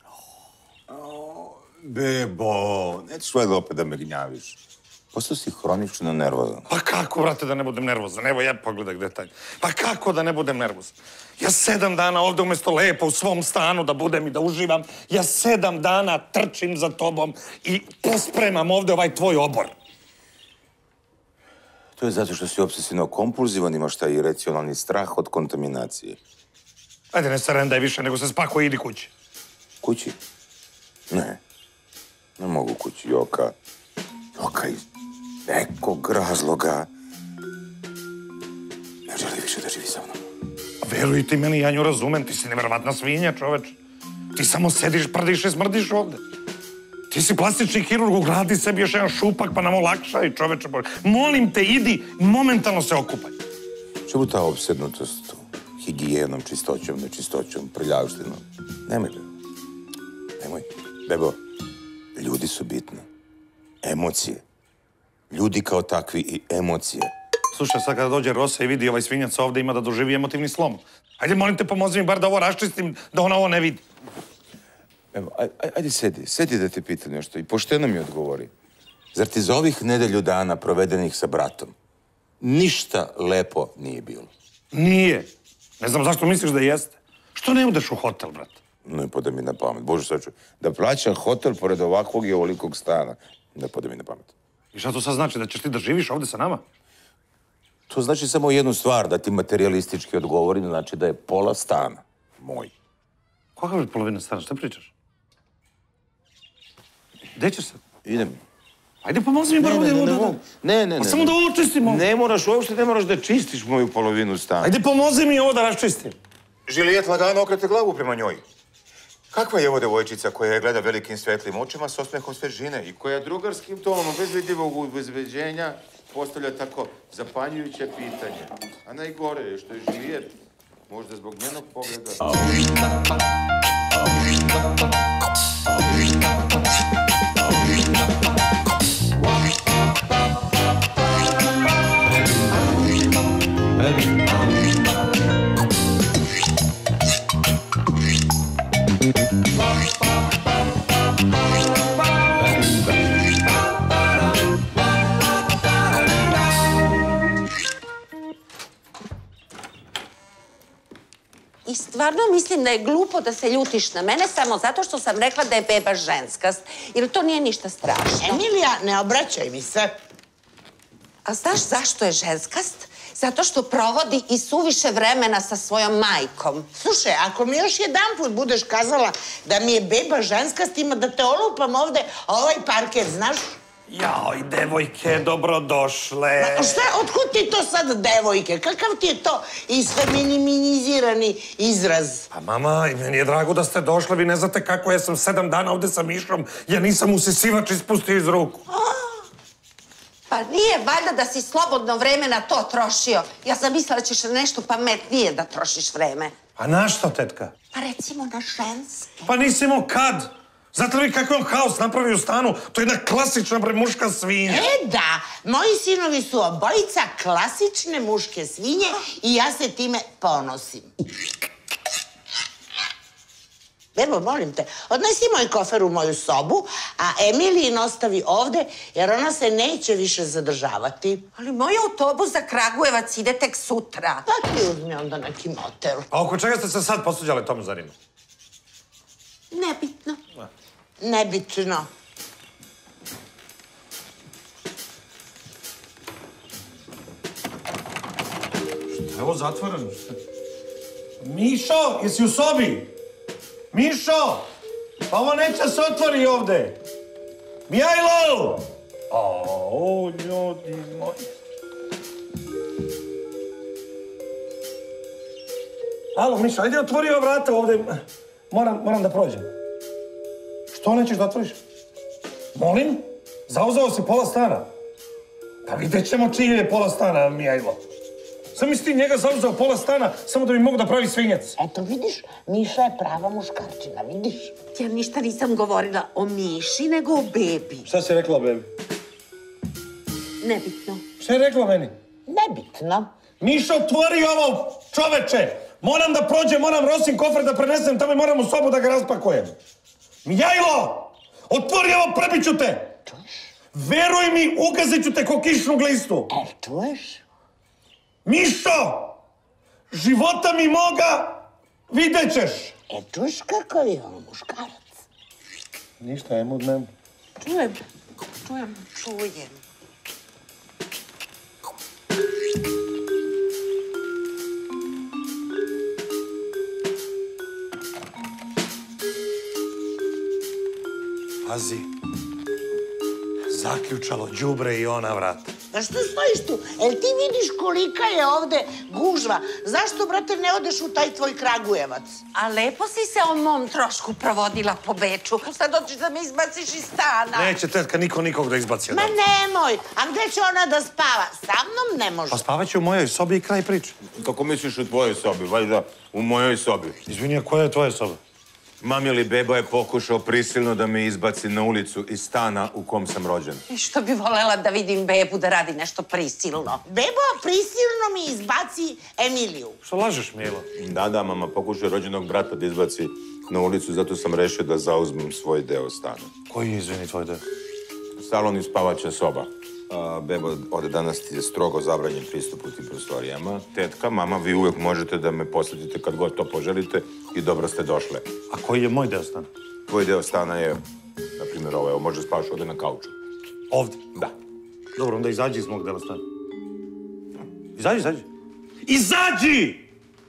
Bebo, nećeš valjda opet da me gnjaviš. Postao si hronično nervozan. Pa kako, vrate, da ne budem nervozan? Evo, ja pogledaj detalj. Pa kako da ne budem nervozan? Ja sedam dana ovdje umjesto lepo u svom stanu da budem i da uživam, ja sedam dana trčim za tobom i pospremam ovdje ovaj tvoj obor. To je zato što si obsesivno kompulzivan, imaš taj iracionalni strah od kontaminacije. Ajde, ne se rendaj više, nego se spako i idi kući. Kući? Ne. Ne mogu kući, Joka. Joka iz nekog razloga ne želi više da živi sa mnom. Veruj ti meni, ja nju razumem, ti si nevjerovatna svinja, čoveč. Ti samo sediš, prdiš i smrdiš ovde. Ti si plastični kirurg, ugradi sebi još jedan šupak pa nam olakšaj, čoveče. Bože. Molim te, idi, momentalno se okupaj. Čemu ta obsednutost higijenom, čistoćom, nečistoćom, prljavštinom? Nemoj, Bebo. Nemoj. Bebo, ljudi su bitni. Emocije. Ljudi kao takvi i emocije. Slušaj, sad kada dođe Rosa i vidi ovaj svinjac ovde ima da doživi emotivni slom. Ajde, molim te, pomozi mi bar da ovo raščistim, da ona ovo ne vidi. Evo, aj- aj- ajde sedi, sedi da te pitam nešto i pošteno mi odgovori. Zar ti za ovih nedelju dana provedenih sa bratom ništa lepo nije bilo? Nije. Ne znam zašto misliš da jeste. Što ne udeš u hotel, brate? Ne pada mi na pamet. Bože sačuvaj. Da plaćam hotel pored ovakvog i ovolikog stana. Ne pada mi na pamet. I šta to sad znači, da ćeš ti da živiš ovde sa nama? To znači samo jednu stvar, da ti materialistički odgovorim, znači da je pola stana moj. Kakva je polovina stana, šta pričaš? Gde ćeš sad? Idem. Ajde, pomozi mi bar ovdje da- da... Ne, ne, Pa ne. samo da ne. ovo čistimo. Ne moraš, uopšte ne moraš da čistiš moju polovinu stana. Ajde, pomozi mi ovo da raščistim. Žilijet lagano okrete glavu prema njoj. Kakva je ovo devojčica koja je gleda velikim svetlim očima s osmehom svežine i koja drugarskim tonom bez vidljivog ubezbeđenja postavlja tako zapanjujuće pitanje. A najgore je što je Žilijet, možda zbog njenog pogleda... stvarno mislim da je glupo da se ljutiš na mene samo zato što sam rekla da je beba ženskast. Jer to nije ništa strašno. Emilija, ne obraćaj mi se. A znaš zašto je ženskast? Zato što provodi i suviše vremena sa svojom majkom. Slušaj, ako mi još jedan put budeš kazala da mi je beba ženskast, ima da te olupam ovde ovaj parket, znaš? Joj, devojke, dobrodošle. A šta, otkud ti to sad, devojke? Kakav ti je to isfeminizirani izraz? Pa mama, meni je drago da ste došle, vi ne znate kako ja sam sedam dana ovde sa Mišom, ja nisam usisivač ispustio iz ruku. Pa nije valjda da si slobodno vreme na to trošio. Ja sam mislila da ćeš nešto pametnije da trošiš vreme. A na što, tetka? Pa recimo na ženske. Pa nisi imao kad. Znate li vi kakav je on haos napravio u stanu? To je jedna klasična bre muška svinja. E da, moji sinovi su obojica klasične muške svinje i ja se time ponosim. Bebo, molim te, odnesi moj kofer u moju sobu, a Emilijin ostavi ovde, jer ona se neće više zadržavati. Ali moj autobus za Kragujevac ide tek sutra. Pa ti uzmi onda neki motel. A oko čega ste se sad posuđale, to me zanima. Nebitno. Nebitno. Evo zatvoreno. Mišo, jesi u sobi? Mišo! Pa ovo neće se otvori ovde. Mijajlo! O, ljudi moji. Alo, Mišo, ajde otvori ova vrata ovde. Moram, moram da prođem. Što nećeš da otvoriš? Molim? Zauzeo si pola stana. Pa vidjet ćemo čije je pola stana, Mijajlo. Sam misli ti njega zauzeo pola stana samo da bi mogu da pravi svinjac. Eto, vidiš, Miša je prava muškarčina, vidiš? Ja ništa nisam govorila o Miši, nego o bebi. Šta si rekla o bebi? Nebitno. Šta je rekla meni? Nebitno. Mišo, otvori ovo, čoveče! Moram da prođem, moram Rosin kofer da prenesem tamo i moram u sobu da ga raspakujem. Mijajlo! Otvori ovo, prebit ću te! Veruj mi, ugazit ću te ko kišnu glistu. E, čuješ? Mišo! Života mi moga vidjet ćeš! E, čuješ kako je on muškarac? Ništa, ajmo od mene. Čujem. Čujem. Čujem. Pazi. Zaključalo đubre i ona vrata. Pa što stojiš tu? El ti vidiš kolika je ovde gužva? Zašto, brate, ne odeš u taj tvoj Kragujevac? A lepo si se o mom trošku provodila po Beču. Sad hoćeš da me izbaciš iz stana. Neće tetka niko nikog da izbaci Ma nemoj, a gde će ona da spava? Sa mnom ne može. Pa spavaće u mojoj sobi i kraj priče. Kako misliš u tvojoj sobi? Valjda u mojoj sobi. Izvini, a koja je tvoja soba? Mamili beba je pokušao prisilno da me izbaci na ulicu iz stana u kom sam rođen. I što bi volela da vidim bebu da radi nešto prisilno. Bebo prisilno mi izbaci Emiliju. Što lažeš, Milo? Da, da, mama, pokušao rođenog brata da izbaci na ulicu, zato sam rešio da zauzmem svoj deo stana. Koji je, izvini, tvoj deo? Salon i spavaća soba. Bebo, od danas ti je strogo zabranjen pristup u tim prostorijama. Tetka, mama, vi uvek možete da me posjetite kad god to poželite i dobro ste došle. A koji je moj deo stana? Tvoj deo stana je, na primjer, ovaj, evo, može spavaš ovde na kauču. Ovde. Da. Dobro, onda izađi iz mog dela stana. Izađi, izađi. Izađi!